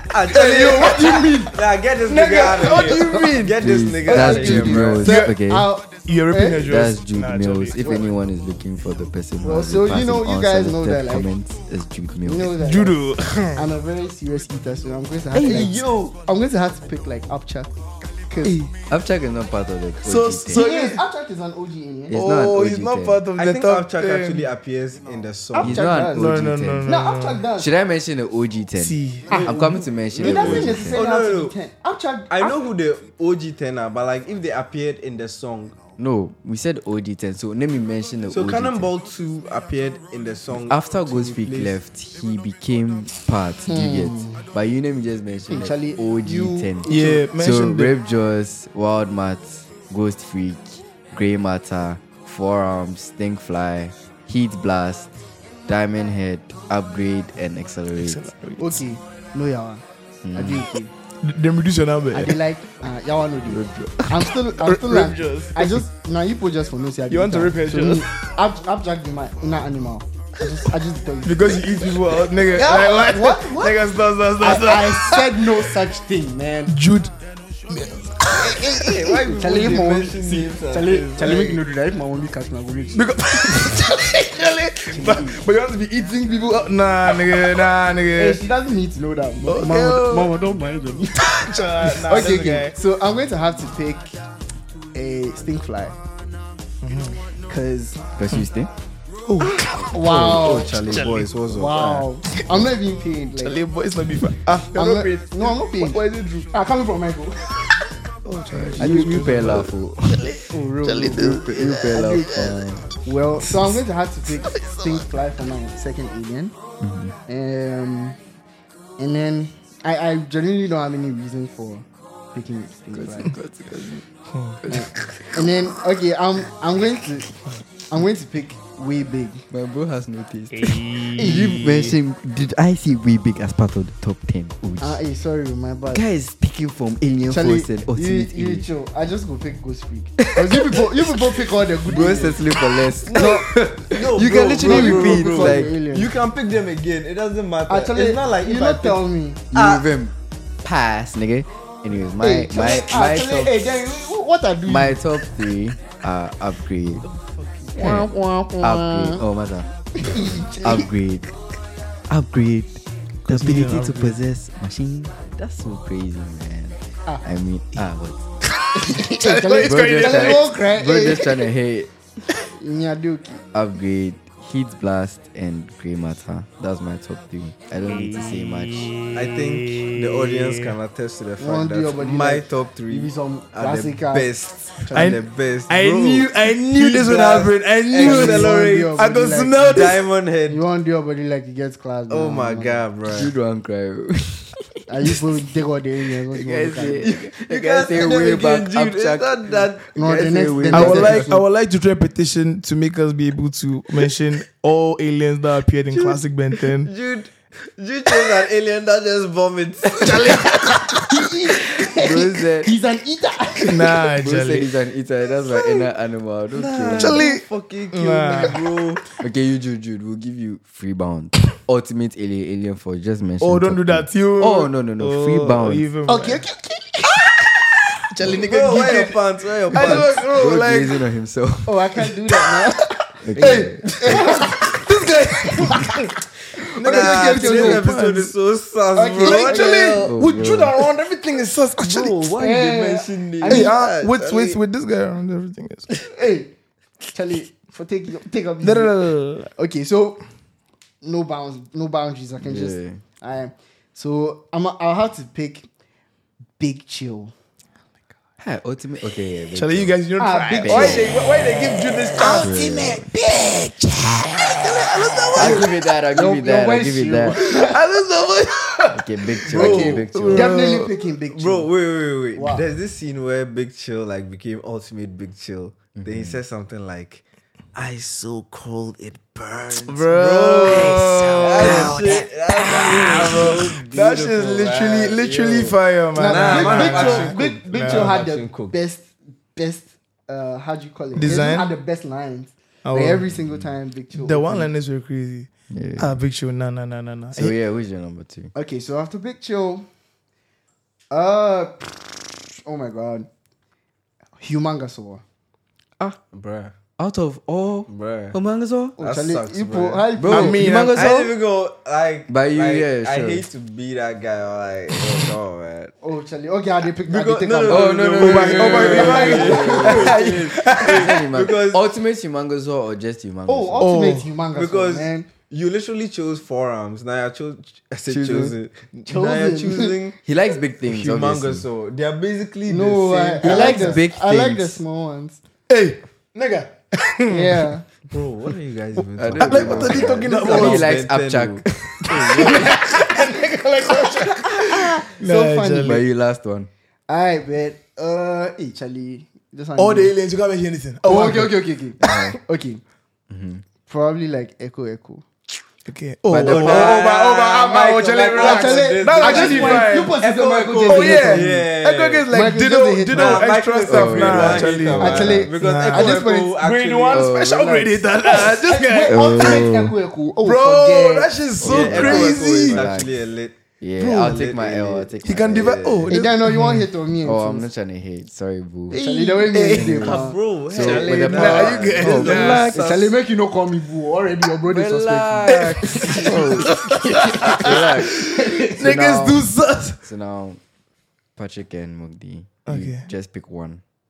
Actually, yo, what do you mean? Nah, get this nigga out of here. what do you mean? Get this Please, nigga That's out of here, Jude bro. Mills. So, Okay. I'll- European Eh? address. That's Jude Nah, Mills. Charlie. If anyone is looking for the person, Well, so you know- you guys know that, like- comments is Jude Mills. you know that Judo. I'm a very serious eater, so I'm going to have to. Like, yo. I'm going to have to pick like Upchuck. Cause Upchuck is not part of the. So- OG so- thing. so yes, Upchuck is an OG alien. He's not Oh, OG he's not ten. part of I the think top Upchuck ten. actually appears in the song. he's not Upchuck an does. No, OG no, ten. no, No, Upchuck does. Should I mention the OG ten? See, I'm coming to mention It the doesn't OG ten. necessarily Oh, no, have to no. be ten. Upchuck. I know who the OG ten are, but like if they appeared in the song, No, we said OG ten. So let me mention the so OG ten. Cannonball Two appeared in the song. After to Ghost Freak replace- left, he became part. Do you get? But you name just mentioned Actually, like OG you- ten. yeah, So mention the Rave Jaws, Wild Mats, Ghost Freak, Grey Matter, Forearms, Stinkfly, Heat Blast, Diamond Head, Upgrade, and Accelerate. Okay, no yawa. I do okay. Then reduce your number. I be like uh, yawa no dey. I'm still I'm still Rip like, jaws. I just now you put just for no say I be You want to eater. rip your So jaws? me, Up Upchuck be my inner animal. I just I just tell you. Because you eat people out, nigga. Yeah, Like, what? what? What? Nigga, stop, stop, stop, stop. I, I said no such thing, man. Jude. Hey, why people Charlie, they if my only, mention see, names and Charlie, things? Charlie, make you know that if my only catch na go reach. Because. but, but you want to be eating people out? Nah, nigga, nah, Hey, nigga. she doesn't need to know that. Mama, Okay. oh. mama, mama, don't mind them. nah, that's okay, okay. So I'm going to have to pick a stink fly. Mm-hmm. Cause Because you stink? Oh, wow, Charlie, boys, what's up? wow, I'm not being paid. Like, Charlie, boy, it's not beef. Ah, you're I'm not paid. No, I'm not paid. Why is it Oh, true? I coming from Michael. You, you pay laugh. oh. Oh, real. You pay- you pay laugh. uh, Well, so I'm going to have to pick Stink Fly for my second alien. Mm-hmm. Um, and then I, I genuinely don't have any reason for picking Stink Fly. Uh, and then okay, I'm I'm going to I'm going to pick Way Big. My bro has no taste. you mentioned, did I see Wee Big as part of the top 10? OG? Ah, hey, sorry, my bad. Guy is picking from Alien Charlie, Force and you, Ultimate you Alien. chill. I just go pick Ghost Freak. 'Cause you people, you people pick all the good. Bro, aliens. settling for less. No, bro, You can literally bro, bro, repeat, bro, pick bro. all the like, aliens. You can pick them again. It doesn't matter. actually, it's not like you if I don't pick tell me. You Ah. even uh, pass, nigga. Anyways, my Hey, my Charlie, my actually, top hey, then, what are you doing? my top three uh, upgrade. Uh. Upgrade. Oh, mother. upgrade. Upgrade. The Continue ability to upgrade. possess machine. That's so crazy, man. Ah. I mean, ah, what? Tell me- It's crazy. tell me what cry- Bro, eh, just trying to hate. Nyaduki. Upgrade. Heat blast and grey matter. That's my top three. I don't need to say much. I think the audience can attest to the fact One do your that body my like- top three give me some are the classical- best. I- Are the best. I bro. knew, I knew He this would does happen. I knew it. accelerate. I could Like- smell this. Diamond You Head. won't do your body like it gets class. Oh man. my god, You bro. don't cry. bro. Are you going to take all the areas? What do you want to look at? You guys say way back up check. No, the next, the I next would like I episode. would like to try a petition to make us be able to mention all aliens that appeared in classic Ben 10. Jude, Jude chose an alien that just vomits. Bro said, He's an eater. Nah, bro said Charlie. he's an eater. That's my inner animal. I don't care. Charlie. fucking kill Nah. me, bro. Okay, you Jude, Jude, we'll give you free bound. Ultimate alien alien for just mention. Oh, don't do top that. You. Oh, no, no, no. Oh, Free bounce. even okay, okay, worse. okay. Charlie, Bro, nigga, wear your geek it. pants. Wear your I pants. don't three. know, Bro like, blazing on himself. Oh, I can't do that now. Okay. Nah, Nah, today's Charlie, episode is so sus, Okay, bro. like, What the hell? Actually, Oh, we bro. drew that around. Everything is sus. Actually, Why you Yeah. mention this? hey, Yeah, uh, with, Charlie. with, with this guy around, everything is. hey, Charlie, for take take up. Da, da, da, da, da. Okay, so no bounds, no boundaries. I can just. Yeah. I so I'm. I'll have to pick big chill. Hi, ultimate. Okay, yeah, Charlie, you guys, you don't Ah, try. big Why show. they, why they give you this chance? Ultimate big chill. I'll give you that. I'll give Your- you that. your I'll give you that. wish, I don't know. why- Okay, big chill. Okay, big chill. Definitely picking big chill. Bro, wait, wait, wait. Wow. There's this scene where Big Chill like became ultimate Big Chill. Then he says something like, "I so cold it burns, That shit, That shit is literally, literally fire, Nah, Ah, man. Nah, big, man, big, I'm Joe, actually big, cooked. big Nah, Joe I'm had the actually cooked. best, best. Uh, how do you call it? He Design? had the best lines. Oh, like wow. every single time, Big Joe. The one opened. line is very crazy. Yeah. Ah, Big Show, nah, nah, nah, nah, nah. So yeah, who's your number two? Okay, so after Big Chill, uh, oh my god, Humongousaur. bruh, Out of all, bruh." Omangazo. Oh, That Charlie, sucks, you bro. po- how you Bro, po- I mean, I'm- I didn't even go like. But you- like, yeah, I sure. hate to be that guy. I'm Like, oh no, man. oh Charlie, okay, I did pick. I did Because, take no, out- no, Oh, no, no, go no, back, no, go no, back, no, go no, back. Because- because ultimate humangosaur or just humangosaur? Oh, ultimate Humongousaur, because- man. You literally chose forearms. Now you chose. I said Choosing. chosen. Now you're Chosen. choosing he likes big things. obviously. humongous. They are basically No, the I, same. I like likes the big I like the things. small ones. Hey, nigga. Yeah, Bro, what are you guys even talking I don't about? know. Like, what are you talking This is about? about He likes Ben 10, Upchuck. so Nah, funny. But you last one. I bet. Uh, hey Charlie, this one. All the aliens, you can't mention anything. Oh, okay, okay, okay, okay. okay. Probably like Echo Echo. Okay. Oh, But but the- oh, oh, but- oh, but- Ah, Michael, oh, Charlie, Michael, relax. Charlie, Now at I just this define- point, you put Echo, Michael Echo. Jackson. Oh yeah, Yeah. I think it's like Michael Jackson Dido, hit Dido man. Nah, Michael extra is stuff. a grade Nah, one Charlie, hater, man. Actually, because nah. Echo At this Echo point, actually- uh, grade one Oh, special relax. grade hater. Nah, This Wait, guy, ultimate Echo Echo. Oh, bro, forget. that shit's so Yeah, Echo, Echo is crazy. Nah. actually a lit. Yeah, Bro, I'll take my literally. L. I'll take He my can L. divide. Oh, Hey, the- Dan, no, you won't hit on me. eh? and Oh, I'm not things. trying to hate. Sorry, boo. Charlie, the way me Hey. and you dey, Ah, man. bro, So, Charlie, with the nah. power- Nah, you guys, Oh, nah. relax. Hey, Charlie, make you no call me boo already. Your bro dey suspect. Relax. Relax. So now- niggas do sus. So now, Patrick and Mugdi, you Okay. just pick one.